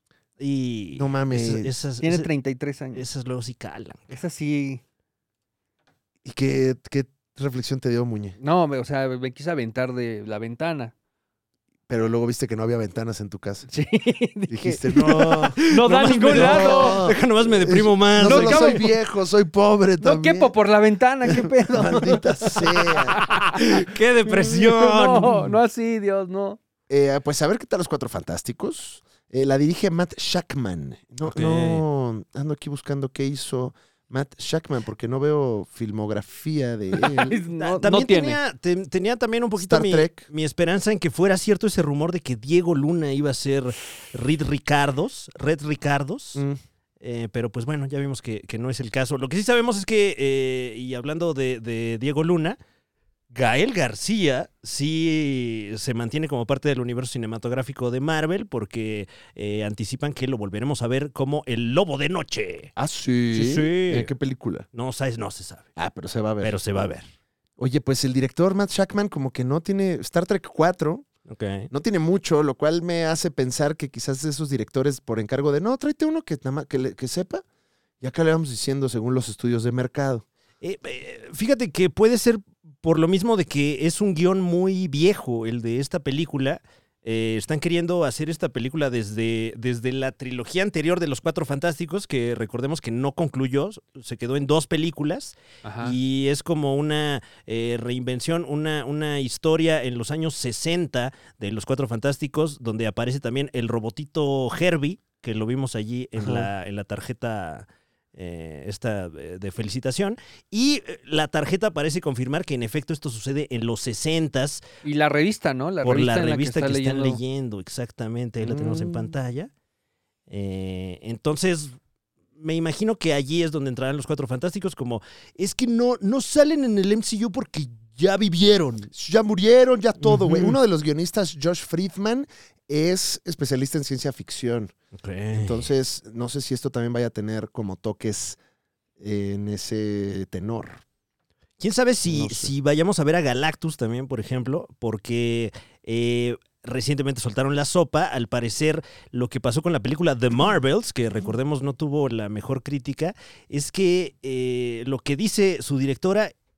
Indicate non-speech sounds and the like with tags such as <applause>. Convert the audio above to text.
Y No mames. Esas, esas- Tiene esas- 33 años. esas luego sí calan. Es así. ¿Y qué, qué reflexión te dio, Muñe? No, me- o sea, me quise aventar de la ventana. Pero luego viste que no había ventanas en tu <laughs> casa. Sí. Dijiste, no. No da a Nomás ningún me- lado. Deja nomás me deprimo más. No, No solo cabe- soy viejo, soy pobre No también. quepo por la ventana, <laughs> qué pedo. <laughs> Maldita sea. <laughs> ¡Qué <laughs> depresión! No, no así, Dios, no. Eh, pues a ver qué tal los cuatro fantásticos. Eh, la dirige Matt Shackman. No, Ok. no, ando aquí buscando qué hizo Matt Shackman porque no veo filmografía de él. No, Ta- también no tiene. tenía, te- tenía también un poquito Star mi, Trek. mi esperanza en que fuera cierto ese rumor de que Diego Luna iba a ser Red Ricardos, Red Ricardos, Mm. eh, pero pues bueno, ya vimos que, que no es el caso. Lo que sí sabemos es que, eh, y hablando de, de Diego Luna, Gael García sí se mantiene como parte del universo cinematográfico de Marvel porque eh, anticipan que lo volveremos a ver como el Lobo de Noche. Ah, sí. Sí, sí. ¿En qué película? No, sabes, no se sabe, Ah, pero se va a ver. pero se va a ver. Oye, pues el director Matt Shackman como que no tiene Star Trek 4, Okay. no tiene mucho, lo cual me hace pensar que quizás esos directores por encargo de, no, tráete uno que, nada más- que, le- que sepa. Y acá le vamos diciendo según los estudios de mercado. Eh, eh, fíjate que puede ser por lo mismo de que es un guión muy viejo el de esta película. Eh, están queriendo hacer esta película desde, desde la trilogía anterior de Los Cuatro Fantásticos, que recordemos que no concluyó, se quedó en dos películas Ajá. y es como una eh, reinvención, una, una historia en los años 60 de Los Cuatro Fantásticos, donde aparece también el robotito Herbie, que lo vimos allí en, la, en la tarjeta eh, esta eh, de felicitación. Y eh, la tarjeta parece confirmar que en efecto esto sucede en los 60 Y la revista, ¿no? La por revista la en revista la que, que, está están leyendo. leyendo, exactamente. Ahí la tenemos en Mm. pantalla. Eh, entonces, me imagino que allí es donde entrarán los cuatro fantásticos. Como es que no, no salen en el MCU porque ya vivieron. Ya murieron, ya todo, güey. Ujú. Uno de los guionistas, Josh Friedman, es especialista en ciencia ficción. Entonces, no sé si esto también vaya a tener como toques en ese tenor. Quién sabe si, No sé. si vayamos a ver a Galactus también, por ejemplo, porque eh, recientemente soltaron la sopa. Al parecer, lo que pasó con la película The Marvels, que recordemos no tuvo la mejor crítica, es que eh, lo que dice su directora,